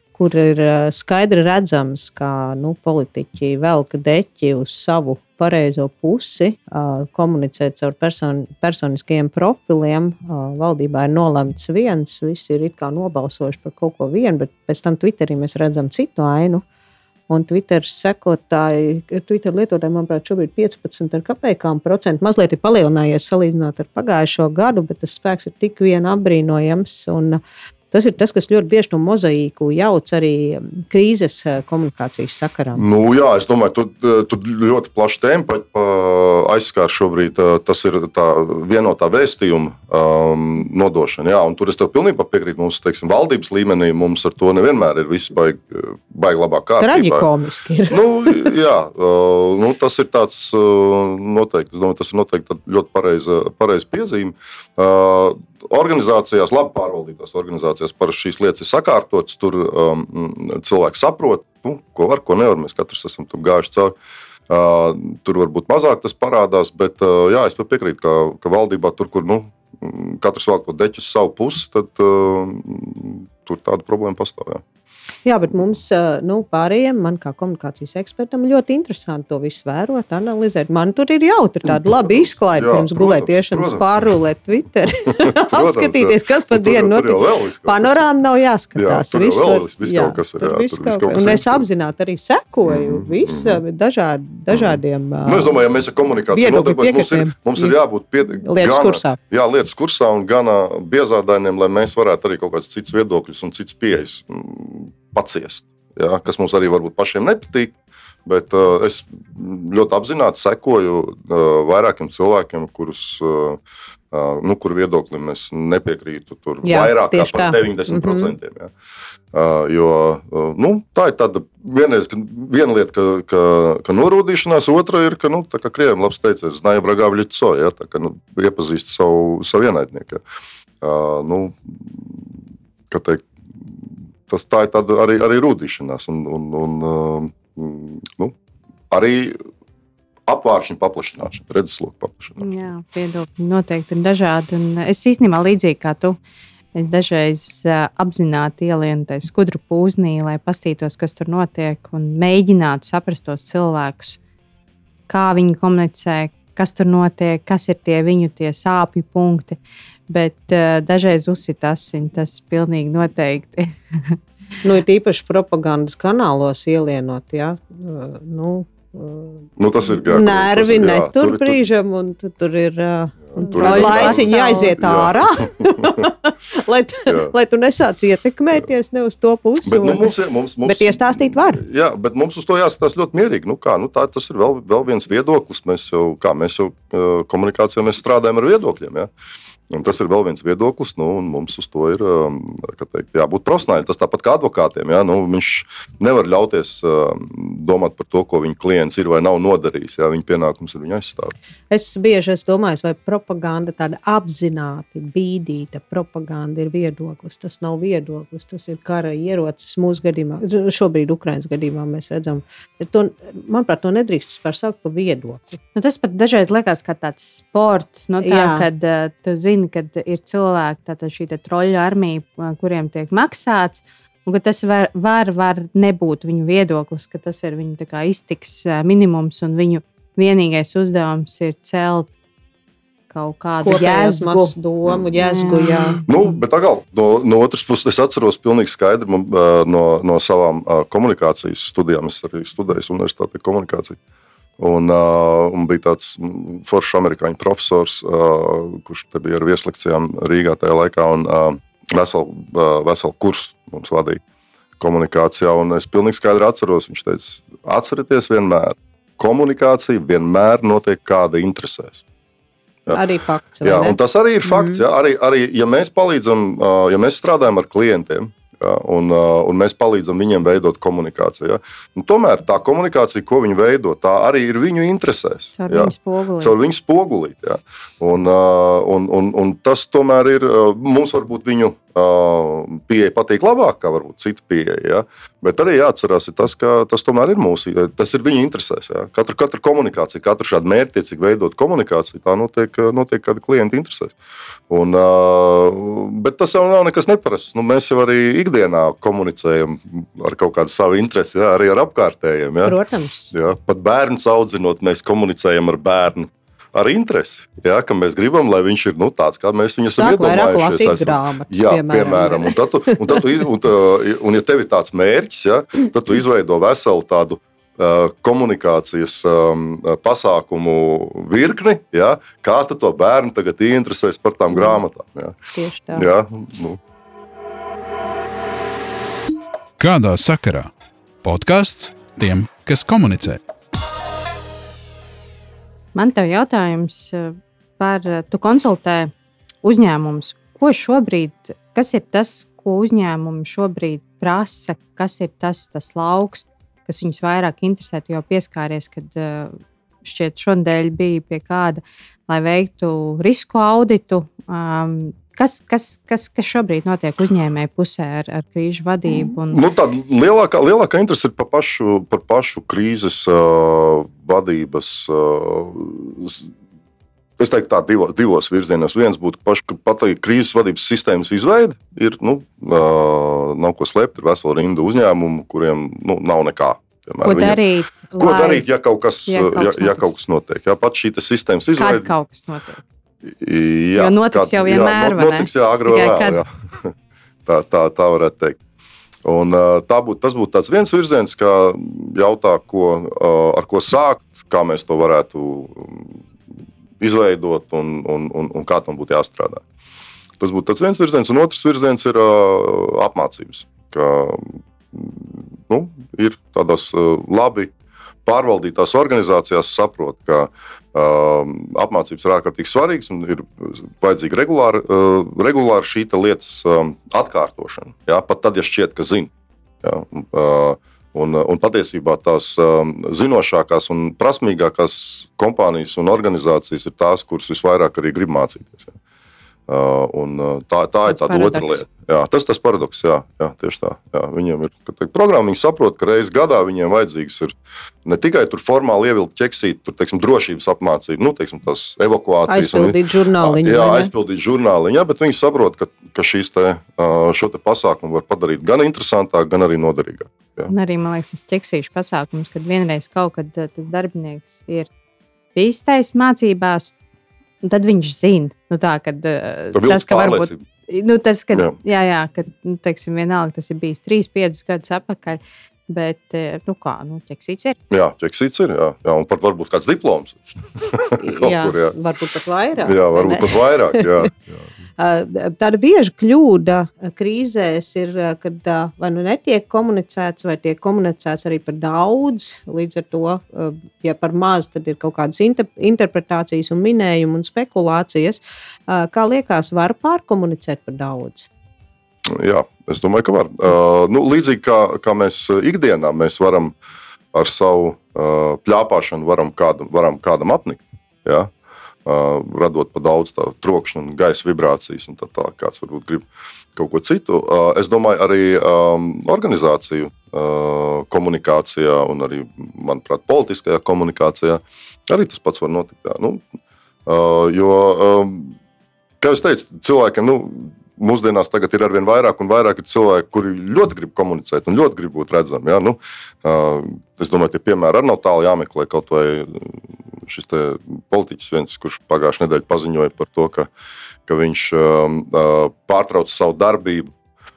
kur ir skaidri redzams, ka nu, politiķi velk deķi uz savu pareizo pusi, komunicēt caur person, personiskajiem profiliem. Valdībā ir nolemts viens, visi ir nobalsojuši par kaut ko vienu, bet pēc tam Twitterī mēs redzam citu ainu. Un Twitter sekotāji, Twitter lietotāji, manuprāt, šobrīd 15 ar kapekām procentu. Mazliet ir palielinājies salīdzinot ar pagājušo gadu, bet tas spēks ir tik vien apbrīnojams. Un tas ir tas, kas ļoti bieži to mozaīku jauc arī krīzes eh, komunikācijas sakarā. Nu, jā, es domāju, tu, tu ļoti plašu tēmu pa, pa aizskāri šobrīd. Tas ir tā vienotā vēstījuma um, nodošana. Jā, un tur es tev pilnībā piekrītu. Mums, teiksim, valdības līmenī mums ar to nevienmēr ir viss baigi, baigi labāk kārtībā. Traģikomiski ir. nu, jā, uh, nu, tas ir tāds uh, noteikti, domāju, tas ir noteikti ļoti pareiza, pareiza piezīme. Uh, organizācijās, labi pārvaldītās organizācijās, parasti šīs lietas ir sakārtotas. Tur um, cilvēki saprot, nu, ko var, ko nevar. Mēs katrs esam tam gājuši cauri. Uh, tur varbūt mazāk tas parādās, bet uh, jā, es piekrītu, ka, ka valdībā tur, kur nu, katrs vēl ko deķis uz savu pusi, tad uh, tur tāda problēma pastāv. Jā. Jā, bet mums, eh, nu, pārējiem, man kā komunikācijas ekspertam, ļoti interesanti to visu vērot, analizēt. Man tur ir jautri tāda laba izklaide pirms gulētiešanas, pārrulēt Twitter. Apskatīties, kas pa Nu, tur- dienu tur notiek. Panorāma nav jāskatās. Jā, tur viss var- viss- jā, kaut kas ir, tur jā, viss tur kaut kaut kas- Un es apzināti arī sekoju Mm, visam dažād, dažādiem. Nu, es domāju, ja mēs ar komunikāciju nodarbojamies, mums ir, mums ir jābūt pie, Lietas gana- kursā. Jā, lietas kursā un gan biezādainiem, lai mēs varētu arī kaut kādas citas viedokļus un citas pieejas mm, paciest. Jā, kas mums arī varbūt pašiem nepatīk. Bet uh, es ļoti apzināti sekoju uh, vairākiem cilvēkiem, kurus, uh, uh, nu, kur viedoklim es nepiekrītu. Tur Jā, vairāk kā par tā. 90%. Jā. Uh, jo uh, nu, tā ir tāda vienreiz, ka, viena lieta, ka, ka, ka norūdīšanās, otra ir, ka, nu, tā kā krieviem labs teiciens, znaja vragā vļico, ja, tā kā nu, iepazīst savu, savu ienaidnieku. ja. Uh, nu, tas tā ir arī, arī rūdīšanās. Un, un, un, uh, mm, nu, arī apgāršņu paplašināšana, redzesloku paplašināšana. Jā, viedokļi noteikti ir dažādi. Un es īstenībā līdzīgi kā tu. Es dažreiz uh, apzināti ielienu tajā skudru pūznī, lai paskatītos, kas tur notiek, un mēģinātu saprast tos cilvēkus, kā viņi komunicē, kas tur notiek, kas ir tie viņu tie sāpju punkti. Bet uh, dažreiz uzsit asins, tas pilnīgi noteikti. nu, ir īpaši propagandas kanālos ielienot. Ja? Uh, nu, Nu, tas ir jā, nervi, ir, jā, netur tur, brīžam, un tu, tur ir. Uh, tur ir laiciņš jāiziet ārā, lai, lai tu nesāc ietekmēties ne uz to pusi. Bet, nu, mums, mums, mums, bet iestāstīt var. Jā, bet mums uz to jāskatās ļoti mierīgi. Nu, kā, nu, tā, tas ir vēl, vēl viens viedoklis. Mēs jau, kā, mēs jau komunikācijā mēs strādājam ar viedokļiem. Ja? Un tas ir vēl viens viedoklis, nu, un mums uz to ir um, teikt, jābūt profesionāļiem. Tas tāpat kā advokātiem. Ja? Nu, viņš nevar ļauties um, domāt par to, ko viņa klients ir vai nav nodarījis. Ja? Viņa pienākums ir viņu aizstāvēt. Es bieži esmu domājis, vai propaganda tāda apzināti bīdīta propaganda ir viedoklis. Tas nav viedoklis, tas ir kara ierocis mūsu gadījumā. Šobrīd Ukraiņas gadījumā mēs redzam, to, manuprāt, to nedrīkst vispār saukt par viedokli. Nu, tas pat dažreiz liekas kā tāds sports, no nu, tā, kad uh, tu zini, zini, kad ir cilvēki, tātad šī troļļa armija, kuriem tiek maksāts. Un, tas var, var, var nebūt viņu viedoklis, ka tas ir viņu iztiks minimums un viņu vienīgais uzdevums ir celt kaut kādu jēzgu domu, jēzgu, jā. Nu, bet atkal, no, no otras puses, es atceros pilnīgi skaidri man, no, no savām komunikācijas studijām. Es arī studēju universitātē komunikāciju. Un, uh, un bija tāds foršs amerikāņu profesors, uh, kurš bija ar vieslekcijām Rīgā tajā laikā. Un, uh, veselu, uh, veselu kursu mums vadīja komunikācijā. Es pilnīgi skaidri atceros, viņš teica, atcerieties vienmēr, komunikācija vienmēr notiek kāda interesēs. Jā. Arī fakts. Jā, tas arī ir fakts. Mm. Jā, arī, arī, ja mēs palīdzam, ja mēs strādājam ar klientiem, Ja, un, uh, un mēs palīdzam viņiem veidot komunikāciju. Ja. Nu, tomēr tā komunikācija, ko viņi veido, tā arī ir viņu interesēs. Caur ja. viņu spogulīt. Caur viņu spogulīt ja. un, uh, un, un, un tas tomēr ir uh, mums varbūt viņu pieeja patīk labāk, kā varbūt cita pieeja. Ja? Bet arī jāatcerās, tas, ka tas tomēr ir mūsu, tas ir viņu interesēs. Ja? Katra, katra komunikācija, katra šāda mērķtiecīgi veidot komunikāciju, tā notiek, notiek kāda klienta interesēs. Un, bet tas jau nav nekas neparasts. Nu, mēs jau arī ikdienā komunicējam ar kaut kādu savu interesi, ja? arī ar apkārtējiem. Ja? Protams. Ja? Pat bērnu audzinot, mēs komunicējam ar bērnu ar interesi. Ja, ka mēs gribam, lai viņš ir nu, tāds, kā mēs viņu esam iedomājušies. Grāmatas, jā, piemēram. piemēram. Un, tad tu, un, tad tu, un, un, un, ja tev ir tāds mērķis, ja, tad tu izveido veselu tādu uh, komunikācijas um, pasākumu virkni, ja, kā tu to bērnu tagad ieinteresēs par tām grāmatām. Ja. Tieši tā. Ja, nu. Kādā sakarā? Podkāsts tiem, kas komunicē. Man te ir jautājums eh, par, eh, tu konsultē uzņēmumus. Ko šobrīd, kas ir tas, ko uzņēmumi šobrīd prasa, kas ir tas, tas lauks, kas viņus vairāk interesē? Jo pieskāries, kad eh, šķiet šodien bija pie kāda, lai veiktu risku auditu. Um, Kas, kas, kas, kas šobrīd notiek uzņēmēju pusē ar, ar krīžu vadību? Un... Nu, tā lielākā, lielākā interese ir par pašu, par pašu krīzes uh, vadības. Uh, Es teiktu, tā divo, divos virzienos. Viens būtu paša pat krīzes vadības sistēmas izveide. Ir, nu, uh, nav ko slēpt, ir vesela rinda uzņēmumu, kuriem nu, nav nekā. Piemēram, ko darīt? Viņam, ko darīt, ja kaut kas, ja kaut kas, ja, ja kaut kas notiek? Jā, pat šī sistēmas izveide. Kad kaut kas notiek? Jā, jo notiks kā, jau vienmēr. Jā, notiks jau agri vai vēl. Jā. tā, tā, tā varētu teikt. Un, tā būt, tas būtu viens virziens, kā jautā, ko, ar ko sākt, kā mēs to varētu izveidot un, un, un, un kā tam būtu jāstrādā. Tas būtu viens virziens, un otrs virziens ir apmācības. Ka, nu, ir tādas labi pārvaldītās organizācijās saprot, ka apmācības ir ārkārtīgi svarīgas un ir vajadzīga regulāra, uh, regulāra šī lietas um, atkārtošana. Jā, pat tad, ja šķiet, ka zina. Uh, un, un patiesībā tās um, zinošākās un prasmīgākās kompānijas un organizācijas ir tās, kuras visvairāk arī grib mācīties. Jā. Uh, un, uh, tā, tā ir tāda otra lieta. Jā, tas ir tas paradoks. Jā, jā, tieši tā. Jā, viņiem ir teikt, programma, viņi saprot, ka reizes gadā viņiem vajadzīgs ir ne tikai formāli ievilkt ķeksīt, tur teiksim, drošības apmācību, nu, teiksim, tās evakuācijas. Aizpildīt žurnāliņu. Jā, aizpildīt žurnāliņu, jā, bet viņi saprot, ka, ka šīs te, šo te pasākumu var padarīt gan interesantāk, gan arī noderīgāk. Jā. Un arī, man liekas, tas ķeksīšu pasākums, kad vienreiz kaut kad tas darbinieks ir bīstais mācībās, tad viņš zina, nu, tā, kad, uh, tas, ka varbūt. Nu, tas, kad, jā, jā, jā kad, nu, teiksim, vienalga, tas ir bijis 3, 5 gadus atpakaļ. Bet, eh, nu kā, nu, ķeksīts ir. Jā, ķeksīts ir. Jā, jā un pat varbūt kāds diploms. jā, kur, jā. Varbūt pat vairāk. Jā, varbūt pat vairāk. Jā, jā. Tāda bieža kļūda krīzēs ir, kad vai nu netiek komunicēts, vai tiek komunicēts arī par daudz. Līdz ar to, ja par maz, tad ir kaut kādas inter interpretācijas, un minējumi un spekulācijas. Kā liekas, var pārkomunicēt par daudz? Jā, es domāju, ka var. Nu, līdzīgi kā, kā mēs ikdienā mēs varam ar savu plāpāšanu varam kādam, varam kādam apnikt. Ja? Uh, radot pa daudz trokšņa, gaisa vibrācijas un tā tālāk. Kāds varbūt grib kaut ko citu. Uh, es domāju, arī um, organizāciju uh, komunikācijā un arī, manuprāt, politiskajā komunikācijā arī tas pats var notikt. Jā. Nu, jo, um, kā jau teicu, cilvēkiem. Nu, mūsdienās tagad ir arvien vairāk un vairāk cilvēku, kuri ļoti grib komunicēt un ļoti grib būt redzami. Ja? Nu, es domāju, tie piemēri arī nav tālu jāmeklē. Kaut vai šis politiķis, viens, kurš pagājušajā nedēļā paziņoja par to, ka, ka viņš pārtrauc savu darbību.